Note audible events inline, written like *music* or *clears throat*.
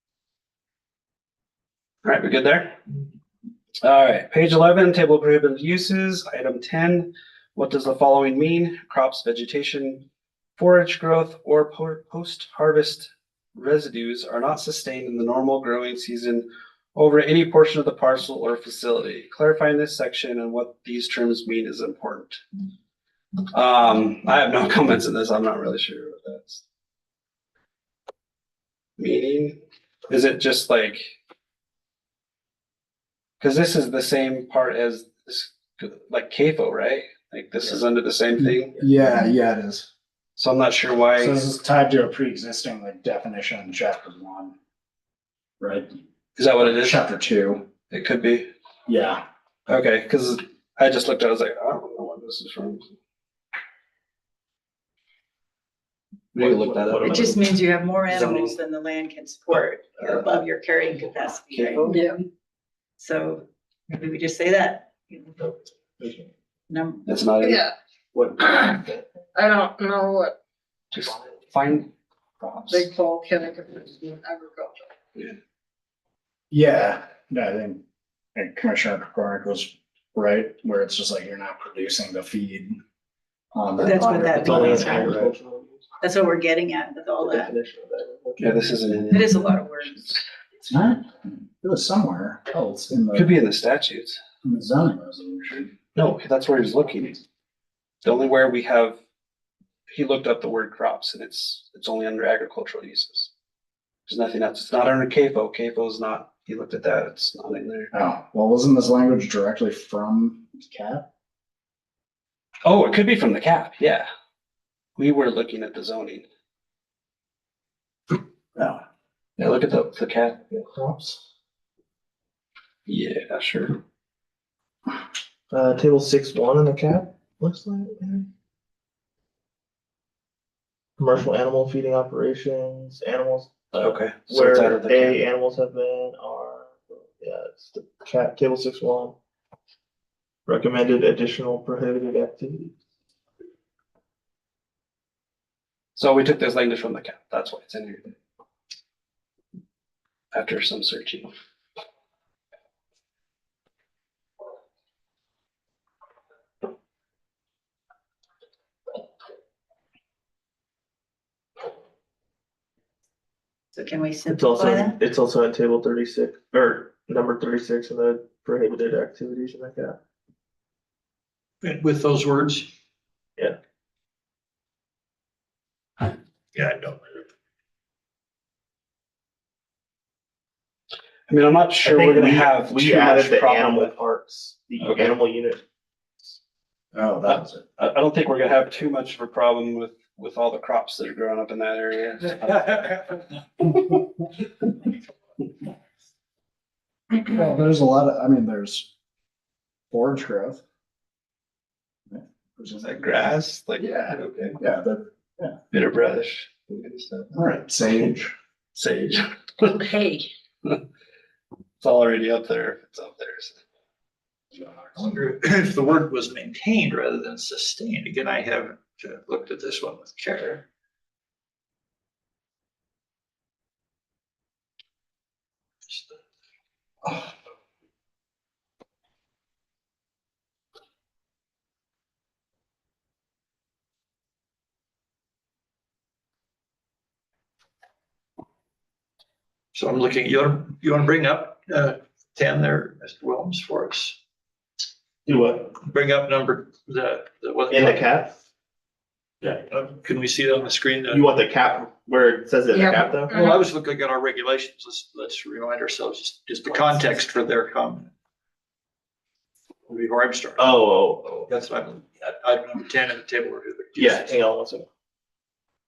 All Alright, we good there? Alright, page eleven, table of prohibited uses, item ten, what does the following mean? Crops, vegetation, forage growth, or po- post-harvest residues are not sustained in the normal growing season over any portion of the parcel or facility. Clarifying this section and what these terms mean is important. Um, I have no *laughs* comments on this, I'm not really sure what that's. Meaning, is it just like? Cause this is the same part as this, like CAFO, right? Like this is under the same thing, Yeah, yeah, it is. so I'm not sure why. So this is tied to a pre-existing like definition in chapter one. Right? Is that what it is? Chapter two. It could be. Yeah. Okay, because I just looked, I was like, I don't know what this is from. We can look that What- up. what- It what just means you have more Zoning. animals than the land can support. Uh, You're above your carrying capacity. right? CAFO? Yeah. So maybe we just say that. Num- It's not, in- Yeah, *clears throat* I don't know what just find crops. they call cannabis in agriculture. Yeah, no, I think like, Commissioner Cornick was right, where it's just like you're not producing the feed. on the- That's what that on the- means, right? That's what we're getting at with all that. Yeah, this isn't. in- It is a lot of words. It's not, it was somewhere else in Could the, be in the statutes. in the zoning resolution. No, that's where he's looking. The only where we have, he looked up the word crops and it's, it's only under agricultural uses. There's nothing else. It's not under CAFO. CAFO is not, he looked at that. It's not in there. Oh, well, wasn't this language directly from CAP? Oh, it could be from the cap, yeah. We were looking at the zoning. No. Yeah, look at the, the cap. Crops. Yeah, sure. Uh, table six one in the cap, looks like. maybe. Commercial animal feeding operations, animals, uh, Okay. So it's out where of the cap. A, animals have been, are, yeah, it's the cap, table six one. Recommended additional prohibited activities. So we took this language from the cap. That's why it's in here. After some searching. So can we It's simplify also, that? it's also in table thirty-six, or number thirty-six in the prohibited activities in the cap. And with those words? Yeah. Yeah, I don't. I mean, I'm not I sure think we're gonna we- have We too much added the problem animal with. parts, the Okay. animal unit. Oh, that was it. I, I don't think we're gonna have too much of a problem with, with all the crops that are growing up in that area. Well, there's a lot of, I mean, there's forage growth. Which *laughs* Is is that grass, like? Yeah. Okay. Yeah, the, Bitter brush. that kind of stuff. all right, sage. Sage. Hey. It's already up there. It's up there. so. I wonder *clears throat* if the word was maintained rather than sustained. Again, I haven't uh, looked at this one with care. So I'm looking, you want, you want to bring up uh, ten there, Mr. Wilms, for us? Do what? Bring up number, the, the. what- In the cap? Yeah, uh, can we see it on the screen? You want the cap where it says it in the Yeah. cap though? Well, I was looking at our regulations. Let's, let's remind ourselves just, just the context for their comment. Before I'm starting. Oh, oh, oh. That's, I'm, item number ten in the table. of prohibited yeah, uses. hang on one second.